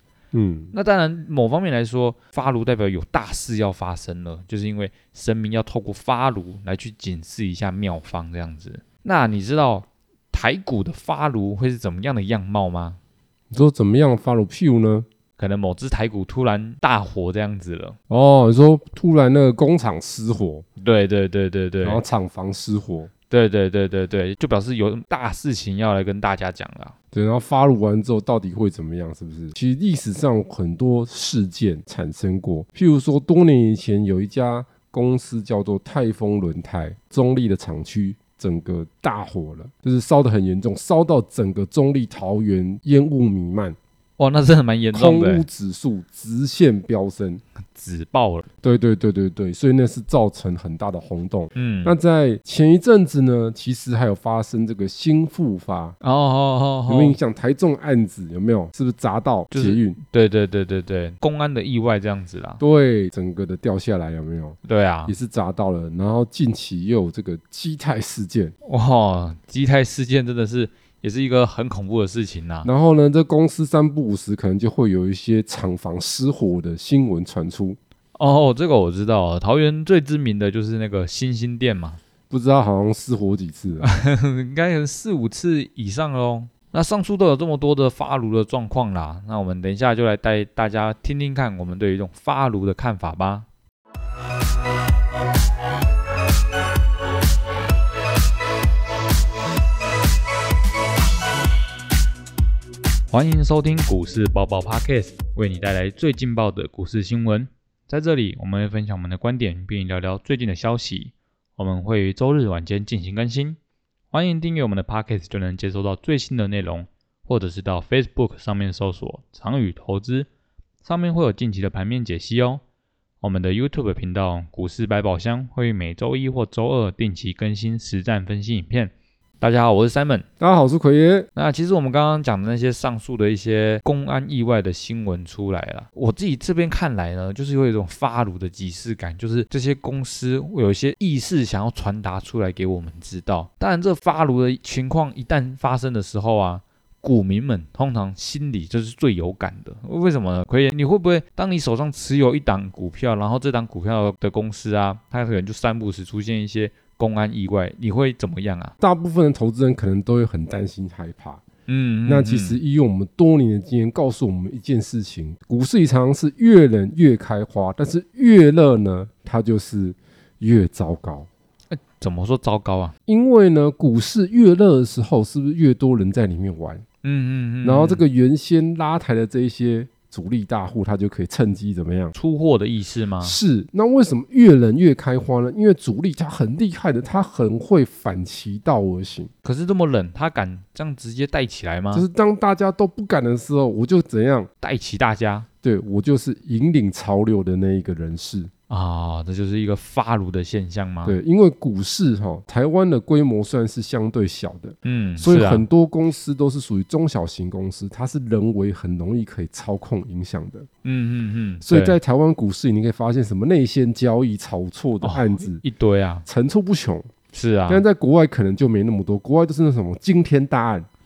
嗯，那当然，某方面来说，发炉代表有大事要发生了，就是因为神明要透过发炉来去警示一下庙方这样子。那你知道台股的发炉会是怎么样的样貌吗？你说怎么样发了屁股呢？可能某只台股突然大火这样子了。哦，你说突然那个工厂失火，对对对对对，然后厂房失火，对对对对对，就表示有大事情要来跟大家讲了。对，然后发炉完之后到底会怎么样？是不是？其实历史上很多事件产生过，譬如说多年以前有一家公司叫做泰丰轮胎，中立的厂区整个大火了，就是烧得很严重，烧到整个中立桃园烟雾弥漫，哇，那真的蛮严空重屋的，指数直线飙升。纸爆了。对对对对对，所以那是造成很大的轰动。嗯，那在前一阵子呢，其实还有发生这个新复发，哦哦哦有没有哦影，响台中案子？有没有？是不是砸到就捷是运？对对对对对，公安的意外这样子啦。对，整个的掉下来有没有？对啊也，是砸到了。然后近期又有这个基泰事件，哇，基泰事件真的是也是一个很恐怖的事情呐、然后呢，这公司三不五时可能就会有一些厂房失火的新闻传出。哦，这个我知道，桃园最知名的就是那个星星店嘛，不知道好像失火几次了，应该有四五次以上喽。那上述都有这么多的发炉的状况啦，那我们等一下就来带大家听听看我们对于这种发炉的看法吧。欢迎收听股市爆爆 Podcast，为你带来最劲爆的股市新闻。在这里，我们会分享我们的观点，并聊聊最近的消息。我们会于周日晚间进行更新。欢迎订阅我们的 Podcast，就能接收到最新的内容，或者是到 Facebook 上面搜索“长宇投资”，上面会有近期的盘面解析哦。我们的 YouTube 频道“股市百宝箱”会于每周一或周二定期更新实战分析影片。大家好，我是 Simon。大家好，我是奎爷。那其实我们刚刚讲的那些上述的一些公安意外的新闻出来了，我自己这边看来呢，就是有一种发炉的即视感，就是这些公司会有一些意识想要传达出来给我们知道。当然，这发炉的情况一旦发生的时候啊。股民们通常心里就是最有感的，为什么呢？奎爷，你会不会当你手上持有一档股票，然后这档股票的公司啊，它可能就三不时出现一些公安意外，你会怎么样啊？大部分的投资人可能都会很担心害怕。嗯，那嗯其嗯实以我们多年的经验告诉我们一件事情：股市里常常是越冷越开花，但是越热呢，它就是越糟糕。怎么说糟糕啊？因为呢，股市越热的时候，是不是越多人在里面玩？嗯嗯嗯，然后这个原先拉抬的这一些主力大户，他就可以趁机怎么样？出货的意思吗？是，那为什么越冷越开花呢？因为主力他很厉害的，他很会反其道而行，可是这么冷，他敢这样直接带起来吗？就是当大家都不敢的时候，我就怎样？带起大家对我就是引领潮流的那一个人士。啊、这就是一个发炉的现象吗？，对，因为股市哈、台湾的规模算是相对小的，嗯，所以是啊很多公司都是属于中小型公司，它是人为很容易可以操控影响的。嗯嗯嗯，所以对在台湾股市，你可以发现什么内线交易、炒错的案子。一堆啊，层出不穷，是啊但，是在国外可能就没那么多。国外就是那什么惊天大案，